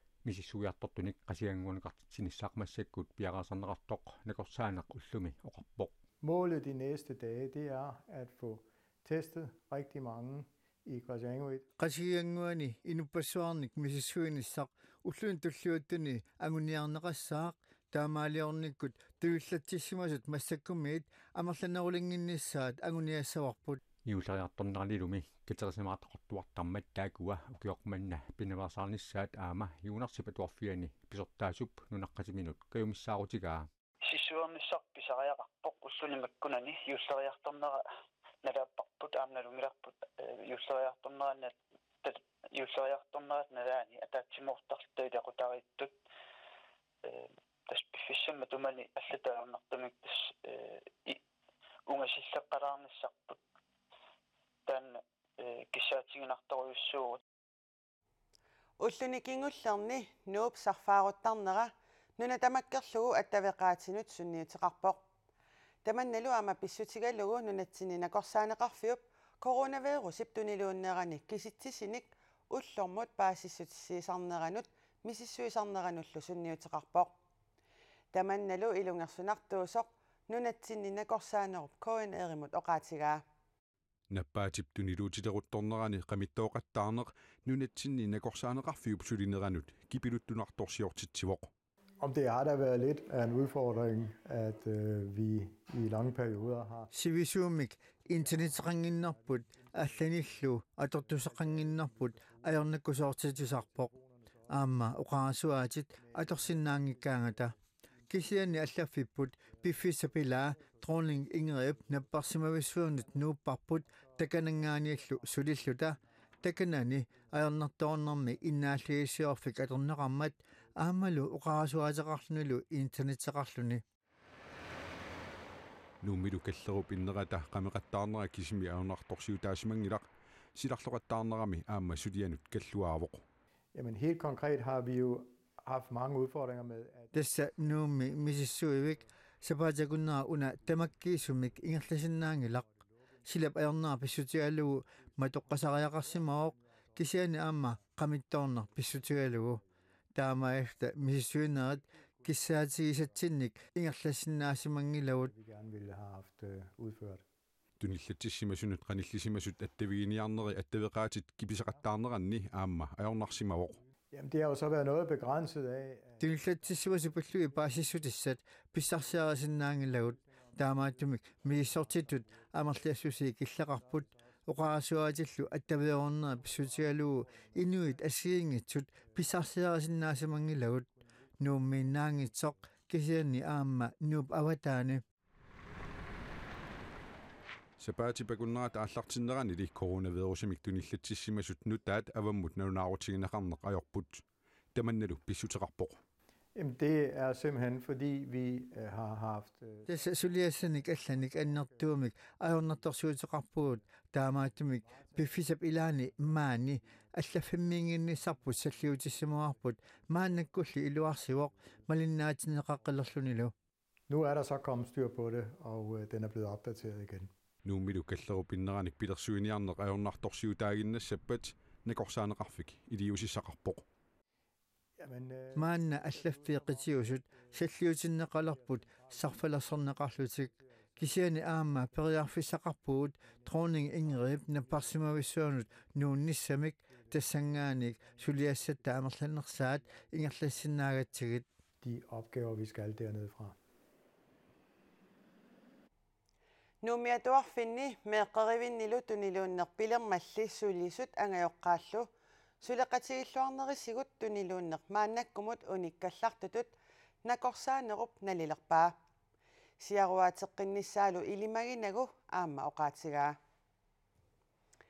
мисиссуиартортуник qasianguaniqartitsinissaqmassakкут пиараасарнеқартоқ накорсаанеқ уллуми оқарпоқ Målet de næste dage, det er at få testet rigtig mange i Qasianguit. qasigianguani inupassuarnik misissuinissaq уллуин туллуаттуни агуниарнеқассаақ таамаалиорниккут туиллатсиссимасут массаккумиит амерланерулингиннissaат агуниассаварпут иулериарторнералилуми катерисимаартоқартуартармат таакуа укиоқманна пинаваарсаарнissaат аама юунарсипа туарфиани писортаасуп нунаққатиминут каюмиссаарутигаа сиссуернissaq писариақарпоқ уллунимаккунани юуллериарторнера налааппарпут аамналунгиларпут юуллериарторнеранна юуллериарторнерат налаани атаатсимуортарлтуи тақутариттут тас пиффиссамма тумани аллатаарнартумик тас унгасиллеққалаарниссарпут таанна киссаатигинарторуйуссуу уллуни кингуллерни нууп сарфааруттарнера нуна тамаккерлугу аттавеқаатинут сунниутеқарпоқ таманналу ама писсутигалугу нунатсини накорсаанеқарфиуп коронавирусип тунилууннерани киситсисиник уллормут паасиссутиссиисарнеранут мисиссуисарнерануллу сунниутеқарпоқ таманналу илунгерсунартуусоқ нунатсинни накорсаанеруп коин эримут оqaатигаа наппаатип тунилуутилерутторнерани қамиттооқаттаарнеқ нунатсинни накорсаанеқарфиуп сулинеранут кипилуттунарторсиортитсивоқ Om det har der været lidt af en udfordring, at øh, vi i lange perioder har... sivisumik internet Sivisuumik, internetranginnarput, allanillu, atortusaqanginnarput, ajornakusortitusarpoq. Amma, uqaasuaatit, atorsinnaangikkaangata, kisiani аллаффиппут пиффисапилаа троолинг ингерип наппарсимависсуунит нууппарпут таканангааниаллу сулиллута таканани аернартоорнэрми иннааллииссиорфик атернеқармат аамалу оқарасуатеқарлуналу интернетеқарлуни нуммилу каллеруп иннерата қамеқаттаарнера кисими аунарторсиутаасимангилақ силарлоқаттаарнерами аама сулианут каллуаавоқ Jamen helt konkret har vi jo haft mange udfordringer med тасса нуумми мисиссуивик сапаатакуннера уна тамаккиисумик ингерласиннаангилақ силап аернаа писсутигалугу матоққасариақарсимаоқ кисиани аама qamittaornar pissutigalugu таамаэфта мисисуинерат киссаатигисатсинник ингерлассиннаасимангилагут туниллатсимасунут qanillisimasut attaviginiarneri attavеqaatit kipisaqattaarneranni aamma ajornarsimavoq Jamen, det har jo så været noget begrænset af... Tillitsissuasi pullu ipaasissutissat pissarsiarasinnaangilagut таамааттумик мииссортитут амерлиассуси киллақарпут оqaasuatillu attavеорнера писсутигалуу инуит ассигингитсут писсарсиарасиннаасимангилагут нууммииннаангитсоқ кисианни аама нууп аватаани сапаати пакуннерат ааллартиннерани ли коронавирусимик туниллатсиссимасут нутаат аваммут нунаарутигинеқарнеқ ajorput таманналу писсутеқарпоқ Jamen det er simpelthen fordi vi øh, har haft øh, Det suliasanik allanik annertuumik ajornertorsuutiqarpugut taamaattumik piffisap ilaani maani allaffimmiinginnisarput salliutissimuarput maannakkulli iluarsivoq malinnaatineqaqqalerlunilu Nu er der så kommet styr på det og øh, den er blevet opdateret igen. Nu mit ukkallerup inneraanik pilersuiniarneq ajornartorsiutaaginnassapat nakorsaanaqarfik idiusissaqarpoq маанна аллаффиэқитиусут саллиутиннеқалерпут сарфалерсернеқарлутик кисиани аама периарфиссақарпуут троонинг ингерип напарсимависсуанут нуунниссамик тассангааник сулиассатта амерланнерсаат ингерлассиннаагатсигит. De opgaver, vi skal dernede fra. нумиатуарфинни меэққеривиннилу тунилууннерпилермалли сулисут ангайоққааллу сулеқатигиллуарнерисигут тунилууннер. Мааннаккумут униккаллартутут. Накорсаанеруп налилерпаа. Сиаруаатеққиннссаалу илимагинагу аама оқаатигаа